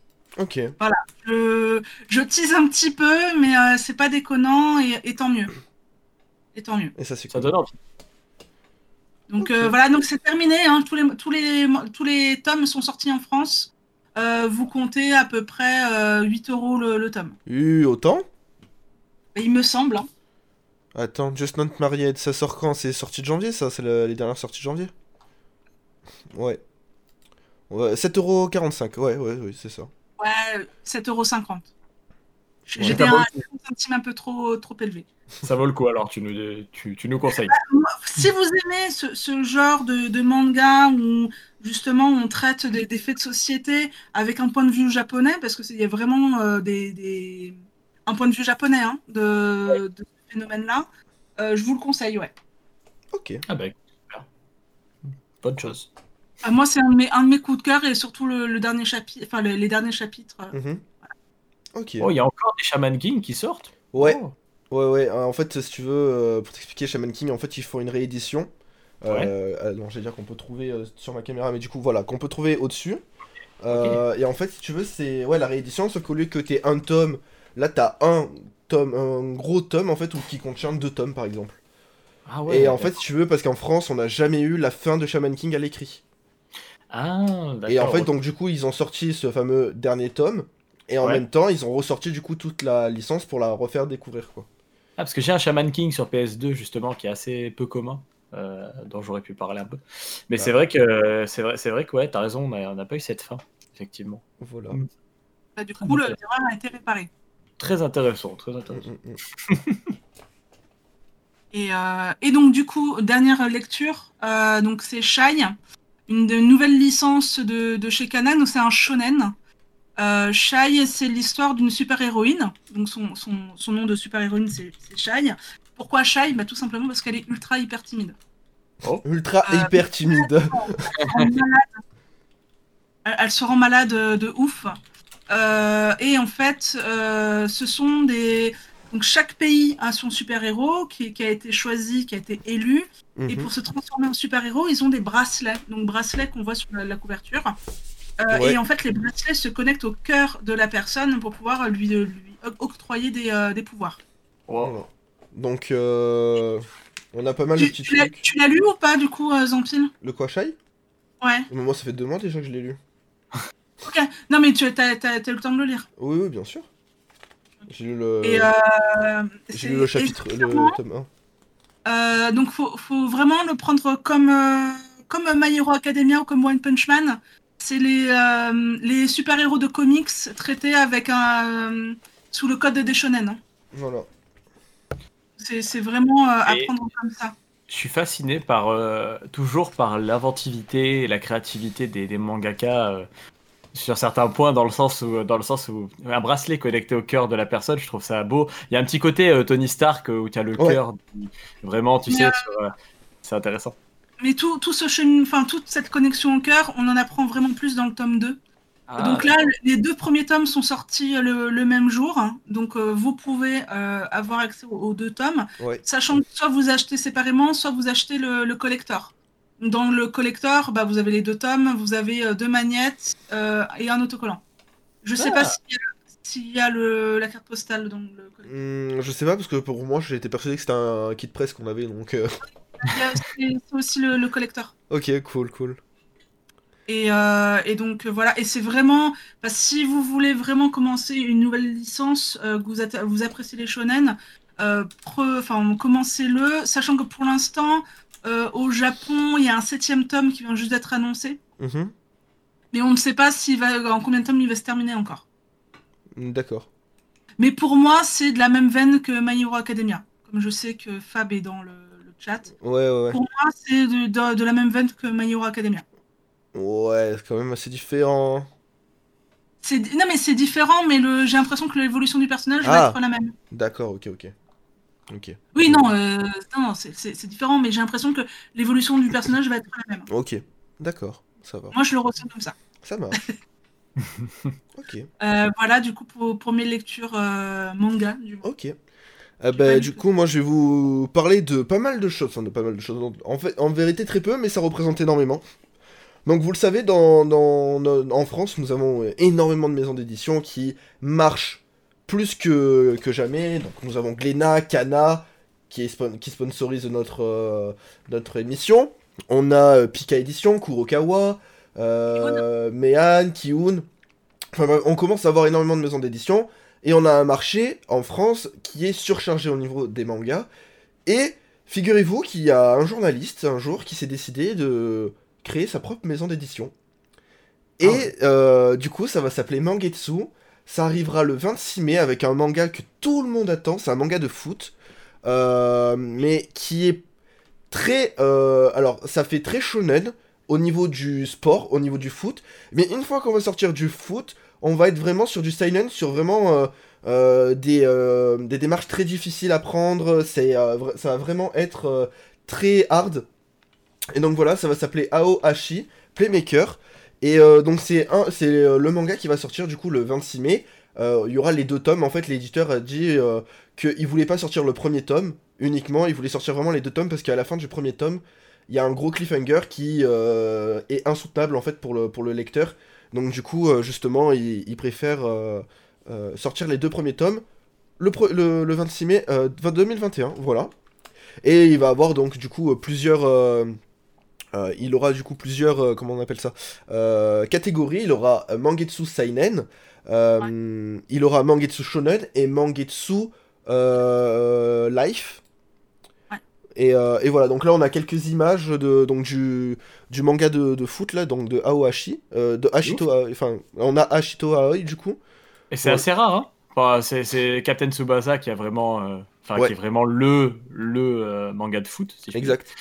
Ok. Je, je tease un petit peu, mais euh, c'est pas déconnant et, et tant mieux. Et tant mieux. Et ça, c'est Ça cool. donne envie. Donc euh, voilà, donc c'est terminé. hein. Tous, les, tous, les, tous les tomes sont sortis en France. Euh, vous comptez à peu près euh, 8 euros le, le tome. Eu Euh, autant Et il me semble. hein. Attends, Just Not Married, ça sort quand C'est sorti de janvier, ça C'est la- les dernières sorties de janvier Ouais. Ouais, 7,45€, ouais, ouais, ouais, c'est ça. Ouais, 7,50 euros. J- Ouais. J'étais T'as à pas un centime un peu trop, trop élevé. Ça vaut le coup alors, tu nous, tu, tu nous conseilles. Si vous aimez ce, ce genre de, de manga où justement on traite des, des faits de société avec un point de vue japonais, parce que c'est- il y a vraiment euh, des, des- un point de vue japonais hein, de, de ce phénomène-là, euh, je vous le conseille, ouais. Ok. Ah bah écoute, super. Bonne chose. Ah, moi, c'est un, de mes- un de mes coups de cœur et surtout le, le dernier chapitre, enfin les, les derniers chapitres. euh. Mhm. Ok. Oh, il y a encore des Shaman King qui sortent Ouais, Oh. ouais, ouais. euh, En fait, si tu veux, euh, pour t'expliquer, Shaman King, en fait, ils font une réédition. Euh, euh, non, j'allais dire qu'on peut trouver euh, sur ma caméra, mais du coup, voilà, qu'on peut trouver au-dessus. Euh, Et en fait, si tu veux, c'est ouais, la réédition, sauf qu'au lieu que t'aies un tome, là, t'as un tome, un gros tome, en fait, ou qui contient deux tomes, par exemple. Ah ouais, et en fait, d'accord. si tu veux, parce qu'en France, on n'a jamais eu la fin de Shaman King à l'écrit. Ah, d'accord. Et en fait, donc du coup, ils ont sorti ce fameux dernier tome, et en Ouais. même temps, ils ont ressorti du coup toute la licence pour la refaire découvrir, quoi. Ah, parce que j'ai un Shaman King sur PS2 justement qui est assez peu commun, euh, dont j'aurais pu parler un peu. Mais Ouais. c'est vrai que c'est vrai, c'est vrai que ouais, t'as raison, on a- on n'a pas eu cette fin, effectivement. Voilà. Mm. Bah, du coup, le- l'erreur a été réparée. Très intéressant, très intéressant. Mm, mm, mm. Et, euh, et donc, du coup, dernière lecture, euh, donc c'est Shai, une, de- nouvelle licence de, de chez Kanan, donc c'est un shonen. Euh, Shai, c'est l'histoire d'une super-héroïne, donc son, son- son nom de super-héroïne, c'est c'est Shai. Pourquoi Shai bah, Tout simplement parce qu'elle est ultra hyper timide. Ultra Euh, hyper timide. rend malade. Elle, elle se rend malade euh, de ouf. Euh, et en fait, euh, ce sont des. Donc chaque pays a son super-héros qui, qui a été choisi, qui a été élu. Et Mhm. pour se transformer en super-héros, ils ont des bracelets. Donc bracelets qu'on voit sur la, la couverture. Euh, Ouais. Et en fait, les bracelets se connectent au cœur de la personne pour pouvoir lui, euh, lui octroyer des, euh, des pouvoirs. Mm. Wow. Voilà. Donc, euh, on a pas mal de Tu, petits tu l'as- trucs. tu l'as lu ou pas du coup, euh, Zampil Le Kwashai Ouais. Mais Moi, ça fait deux mois déjà que je l'ai lu. Ok. Non mais tu as, t'as- t'as- t'as eu le temps de le lire. Oui, oui, bien sûr. J'ai lu le, Et, euh, j'ai c'est- lu le et chapitre, le clairement, tome 1. Euh, donc faut, faut vraiment le prendre comme euh, comme My Hero Academia ou comme One Punch Man. C'est les, euh, les super-héros de comics traités avec un euh, sous le code des shonen. hein. Voilà. C'est c'est vraiment euh, à Et- prendre comme ça. Je suis fasciné par euh, toujours par l'inventivité et la créativité des, des mangaka euh, sur certains points, dans le sens où dans le sens où un bracelet connecté au cœur de la personne, je trouve ça beau. Il y a un petit côté euh, Tony Stark euh, où tu as le Ouais. cœur du- vraiment, tu Mais, sais, euh, sur, euh, c'est intéressant. Mais tout, tout ce chemin, enfin toute cette connexion au cœur, on en apprend vraiment plus dans le tome 2. Ah. Ah. Donc là, les deux premiers tomes sont sortis le, le même jour, hein. donc euh, vous pouvez euh, avoir accès aux, aux deux tomes, Ouais. sachant que soit vous achetez séparément, soit vous achetez le, le collector. Dans le collector, bah, vous avez les deux tomes, vous avez euh, deux magnettes euh, et un autocollant. Je sais Ah. pas s'il y a, s'il y a le, la carte postale dans le collector. Hum, je sais pas, parce que pour moi, j'étais persuadé que c'était un kit presse qu'on avait, donc... euh, Il y a- C'est c'est aussi le, le collector. Ok, cool, cool. Et, euh, et donc euh, voilà, et c'est vraiment, bah, si vous voulez vraiment commencer une nouvelle licence, euh, que vous, atta- vous appréciez les shonen, euh, pre- enfin, commencez-le, sachant que pour l'instant, euh, au Japon, il y a un septième tome qui vient juste d'être annoncé, Mhm. mais on ne sait pas s'il va, en combien de tomes il va se terminer encore. Mm, D'accord. Mais pour moi, c'est de la même veine que My Hero Academia, comme je sais que Fab est dans le, le chat. Ouais, ouais, ouais. Pour moi, c'est de, de- de la même veine que My Hero Academia. Ouais, c'est quand même assez différent. C'est- Non mais c'est différent, mais le- j'ai l'impression que l'évolution du personnage va Ah. être la même. D'accord, ok, ok. Ok. Oui, non, euh, non, non, c'est- c'est c'est différent, mais j'ai l'impression que l'évolution du personnage va être la même. Ok. D'accord, ça va. Moi, je le ressens comme ça. Ça marche. ok, Euh, voilà, du coup, pour, pour mes lectures euh, manga. Du... ok. Ah pas bah, du du tout. coup, moi, je vais vous parler de pas mal de choses. Enfin, de pas mal de choses. En fait, en vérité, très peu, mais ça représente énormément. Donc, vous le savez, dans, dans- dans- en France, nous avons euh, énormément de maisons d'édition qui marchent plus que, que jamais. Donc, nous avons Glénat, Cana, qui, est spon- qui sponsorise notre, euh, notre émission. On a euh, Pika Edition, Kurokawa, euh, Meian, Kiun. Enfin, bref, on commence à avoir énormément de maisons d'édition. Et on a un marché en France qui est surchargé au niveau des mangas. Et figurez-vous qu'il y a un journaliste un jour qui s'est décidé de créer sa propre maison d'édition. Et Ah ouais. euh, du coup, ça va s'appeler Mangetsu. Ça arrivera le 26 mai avec un manga que tout le monde attend. C'est un manga de foot. euh, mais qui est très. euh, alors, ça fait très shonen au niveau du sport, au niveau du foot. Mais une fois qu'on va sortir du foot, on va être vraiment sur du silent, sur vraiment euh, euh, des, euh, des démarches très difficiles à prendre. C'est, euh, vra- ça va vraiment être euh, très hard. Et donc voilà, ça va s'appeler Aohashi Playmaker. Et euh, donc c'est un, c'est euh, le manga qui va sortir du coup le 26 mai. Euh, Il y aura les deux tomes. En fait, l'éditeur a dit euh, qu'il voulait pas sortir le premier tome uniquement. Il voulait sortir vraiment les deux tomes parce qu'à la fin du premier tome, il y a un gros cliffhanger qui euh, est insoutenable en fait pour le, pour le lecteur. Donc du coup, euh, justement, il, il préfère euh, euh, sortir les deux premiers tomes le, pre- le, le 26 mai euh, 20- 2021, voilà. Et il va avoir donc du coup euh, plusieurs... euh, euh, il aura du coup plusieurs... euh, comment on appelle ça Euh, Catégories. Il aura euh, Mangetsu Seinen, euh, il aura Mangetsu Shonen et Mangetsu euh, Life. Ouais. Et, euh, et voilà, donc là on a quelques images de, donc du, du manga de, de foot là, donc de Aohashi, euh, de Ashito, Aoi, enfin on a Ashito Aoi du coup. Et c'est Ouais. assez rare, hein Enfin, c'est, c'est Captain Tsubasa qui a vraiment, euh, enfin, Ouais. qui est vraiment le le euh, manga de foot. Si je puis dire. Exact.